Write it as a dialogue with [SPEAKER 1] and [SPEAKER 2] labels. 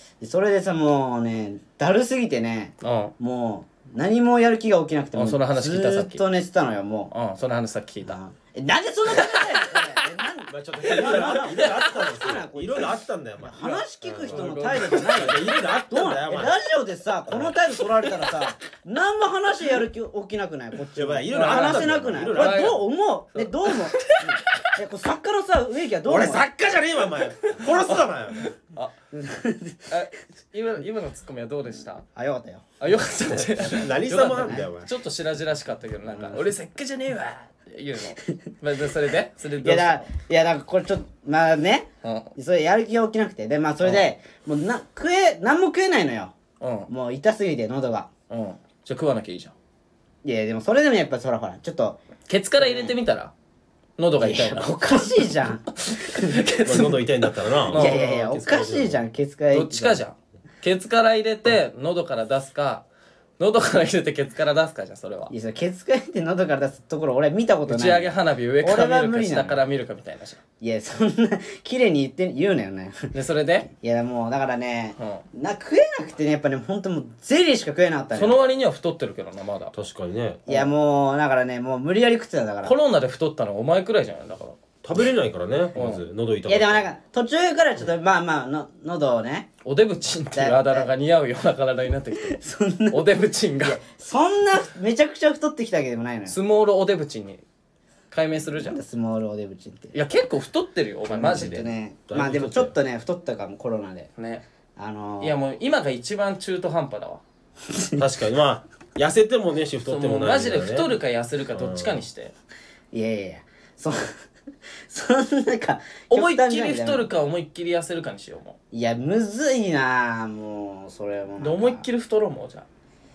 [SPEAKER 1] でそれでさもうねだるすぎてね
[SPEAKER 2] うん
[SPEAKER 1] もう何もやる気が起きなくて
[SPEAKER 2] あ
[SPEAKER 1] もう
[SPEAKER 2] その話聞いたさっき
[SPEAKER 1] ずーっと寝てたのよも、
[SPEAKER 2] うんその話さっき聞いうた
[SPEAKER 1] えなんでそんなことないのえなん
[SPEAKER 3] まあちょっといろいろあったんで すよいろいろあったんだよお前
[SPEAKER 1] 話聞く人の態度じゃないよ
[SPEAKER 3] いろいろあっ
[SPEAKER 1] ど
[SPEAKER 3] た
[SPEAKER 1] うん
[SPEAKER 3] だ
[SPEAKER 1] な
[SPEAKER 3] よ
[SPEAKER 1] ん
[SPEAKER 3] お
[SPEAKER 1] え
[SPEAKER 3] 前
[SPEAKER 1] ラジオでさこの態度取られたらさ何も話やる気起きなくないこっち
[SPEAKER 3] いやまあいろいろあっ
[SPEAKER 1] 話
[SPEAKER 3] たんだよ
[SPEAKER 1] せなくない
[SPEAKER 3] い
[SPEAKER 1] こ
[SPEAKER 3] ろ
[SPEAKER 1] れ
[SPEAKER 3] いろあった
[SPEAKER 1] どう思うねどう思ううんえこれ作家のさ植木はどう思う
[SPEAKER 3] 俺作家じゃねえわお前殺すぞお前
[SPEAKER 2] え今今のツッコミはどうでした
[SPEAKER 1] あよかったよ
[SPEAKER 2] あよかったね
[SPEAKER 3] 何様なんだよお前
[SPEAKER 2] ちょっと白々しかったけどなんか「俺せっかじゃねえわ」って言うのまあでそれでそれで
[SPEAKER 1] い
[SPEAKER 2] ど
[SPEAKER 1] や
[SPEAKER 2] うし
[SPEAKER 1] だ
[SPEAKER 2] た
[SPEAKER 1] いやだからこれちょっとまあね
[SPEAKER 2] の
[SPEAKER 1] それやる気が起きなくてでまあそれでもうな食え何も食えないのよ
[SPEAKER 2] うんうん
[SPEAKER 1] もう痛すぎて喉が
[SPEAKER 2] うんじゃあ食わなきゃいいじゃん
[SPEAKER 1] いやでもそれでもやっぱそらほらちょっと
[SPEAKER 2] ケツから入れてみたら喉が痛いな
[SPEAKER 1] おかしいじゃ ん
[SPEAKER 3] まあ喉痛いんだったら
[SPEAKER 1] い
[SPEAKER 3] な
[SPEAKER 1] やいやいやおかしいじゃんケツから
[SPEAKER 2] どっちかじゃんケツから入れて喉から出すか喉から入れてケツから出すかじゃんそれはい
[SPEAKER 1] やそれケツからって喉から出すところ俺見たこと
[SPEAKER 2] 打
[SPEAKER 1] ない
[SPEAKER 2] ち上げ花火上か
[SPEAKER 1] 俺は
[SPEAKER 2] ら見
[SPEAKER 1] 無
[SPEAKER 2] るか
[SPEAKER 1] 理なの
[SPEAKER 2] 下から見るかみたいなじゃ
[SPEAKER 1] いやそんな綺麗に言って言うなよね
[SPEAKER 2] んでそれで
[SPEAKER 1] いやもうだからね、
[SPEAKER 2] う
[SPEAKER 1] な食えなくてねやっぱねほんともうゼリーしか食えなかったね
[SPEAKER 2] その割には太ってるけどなまだ
[SPEAKER 3] 確かにね
[SPEAKER 1] いやもうだからねもう無理やり食ってただから
[SPEAKER 2] コロナで太ったのはお前くらいじゃないだから
[SPEAKER 3] 食べれないからねまず喉痛
[SPEAKER 1] いやでもなん
[SPEAKER 3] か
[SPEAKER 1] か途中からちょっとまあまあの喉をね
[SPEAKER 2] おでぶちんっていうあだ名が似合うような体になってき てる
[SPEAKER 1] そんな
[SPEAKER 2] おでぶちんが
[SPEAKER 1] そんなめちゃくちゃ太ってきたわけでもないのよ
[SPEAKER 2] スモールおでぶちんに改名するじゃんい
[SPEAKER 1] スモールおデブチンって
[SPEAKER 2] や結構太ってるよお前マジ
[SPEAKER 1] ちょっと
[SPEAKER 2] で
[SPEAKER 1] ねまあでもちょっとね太ったかもコロナで
[SPEAKER 2] ね
[SPEAKER 1] あのー、
[SPEAKER 2] いやもう今が一番中途半端だわ
[SPEAKER 3] 確かにまあ痩せてもねし太って
[SPEAKER 2] も
[SPEAKER 3] も
[SPEAKER 2] う
[SPEAKER 3] ない
[SPEAKER 2] マジで太る
[SPEAKER 3] か
[SPEAKER 2] か痩せるかどっちかにして
[SPEAKER 1] いやいやいやそ そんなか
[SPEAKER 2] 思いっ
[SPEAKER 1] 極端
[SPEAKER 2] き
[SPEAKER 1] じゃな
[SPEAKER 2] り
[SPEAKER 1] い
[SPEAKER 2] 太るか思いっきり痩せるかにしようも
[SPEAKER 1] いやむずいなあもうそれもなん
[SPEAKER 2] う
[SPEAKER 1] か
[SPEAKER 2] で思いっきり太ろうもうじゃ